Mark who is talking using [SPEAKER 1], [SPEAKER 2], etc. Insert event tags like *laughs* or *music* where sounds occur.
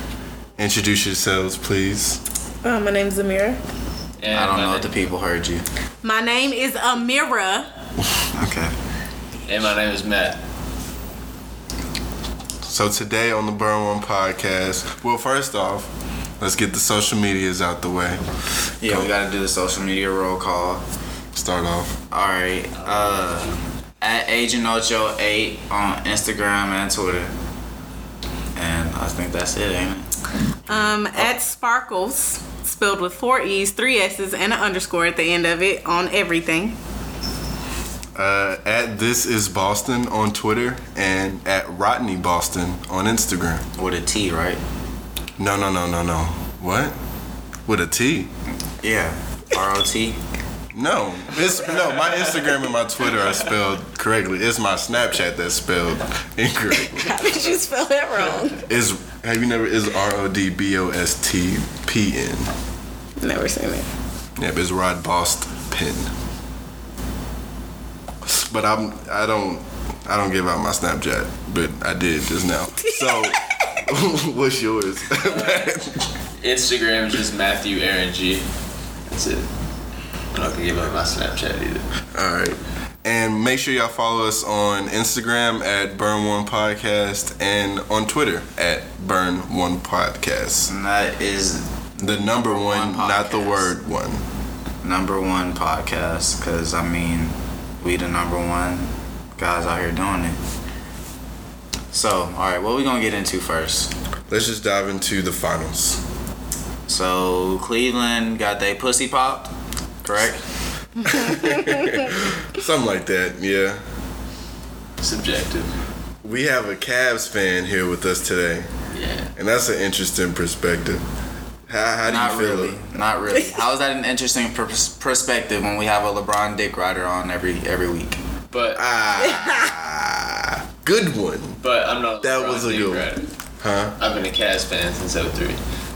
[SPEAKER 1] Introduce yourselves, please.
[SPEAKER 2] Uh, my name's Amira.
[SPEAKER 3] I don't know if the people heard you.
[SPEAKER 2] My name is Amira.
[SPEAKER 1] Okay.
[SPEAKER 4] And my name is Matt.
[SPEAKER 1] So today on the Burn One podcast, well, first off, let's get the social medias out the way.
[SPEAKER 3] Yeah, we gotta do the social media roll call.
[SPEAKER 1] Start off.
[SPEAKER 3] All right. Uh, at Agent Ocho Eight on Instagram and Twitter. And I think that's it, ain't it?
[SPEAKER 2] Um, at Sparkles, spelled with four E's, three S's, and an underscore at the end of it on everything.
[SPEAKER 1] Uh, at This Is Boston on Twitter and at Rodney Boston on Instagram.
[SPEAKER 3] With a T, right?
[SPEAKER 1] No, no, no, no, no. What? With a T?
[SPEAKER 3] Yeah. R O T.
[SPEAKER 1] No, it's no. My Instagram and my Twitter are spelled correctly. It's my Snapchat that's spelled incorrectly.
[SPEAKER 2] *laughs* How did you spell that wrong?
[SPEAKER 1] Is have you never is R O D B O S T P N?
[SPEAKER 2] Never seen it.
[SPEAKER 1] Yep, it's Rod Bost Pin. But I'm I don't I don't give out my Snapchat, but I did just now. So *laughs* what's yours?
[SPEAKER 4] Instagram is just Matthew Aaron G. That's it. I'm not gonna give up my Snapchat either.
[SPEAKER 1] All right. And make sure y'all follow us on Instagram at Burn One Podcast and on Twitter at Burn One Podcast.
[SPEAKER 3] And that is
[SPEAKER 1] The number one,
[SPEAKER 3] One
[SPEAKER 1] not the
[SPEAKER 3] podcast.
[SPEAKER 1] word one.
[SPEAKER 3] number one podcast. Cause I mean, we the number one guys out here doing it. So, all right, what we gonna get into first?
[SPEAKER 1] Let's just dive into the finals.
[SPEAKER 3] So Cleveland got they pussy popped, correct?
[SPEAKER 1] Something like that, yeah.
[SPEAKER 4] Subjective.
[SPEAKER 1] We have a Cavs fan here with us today,
[SPEAKER 4] Yeah.
[SPEAKER 1] and that's an interesting perspective. How, how do
[SPEAKER 3] Not
[SPEAKER 1] you feel?
[SPEAKER 3] really. Not really. *laughs* How is that an interesting pers- perspective when we have a LeBron dick rider on every every week?
[SPEAKER 4] But
[SPEAKER 1] Ah, good one.
[SPEAKER 4] but I'm not.
[SPEAKER 1] That
[SPEAKER 4] LeBron
[SPEAKER 1] was a
[SPEAKER 4] James
[SPEAKER 1] good one.
[SPEAKER 4] rider.
[SPEAKER 1] Huh?
[SPEAKER 4] I've been a Cavs fan since 03.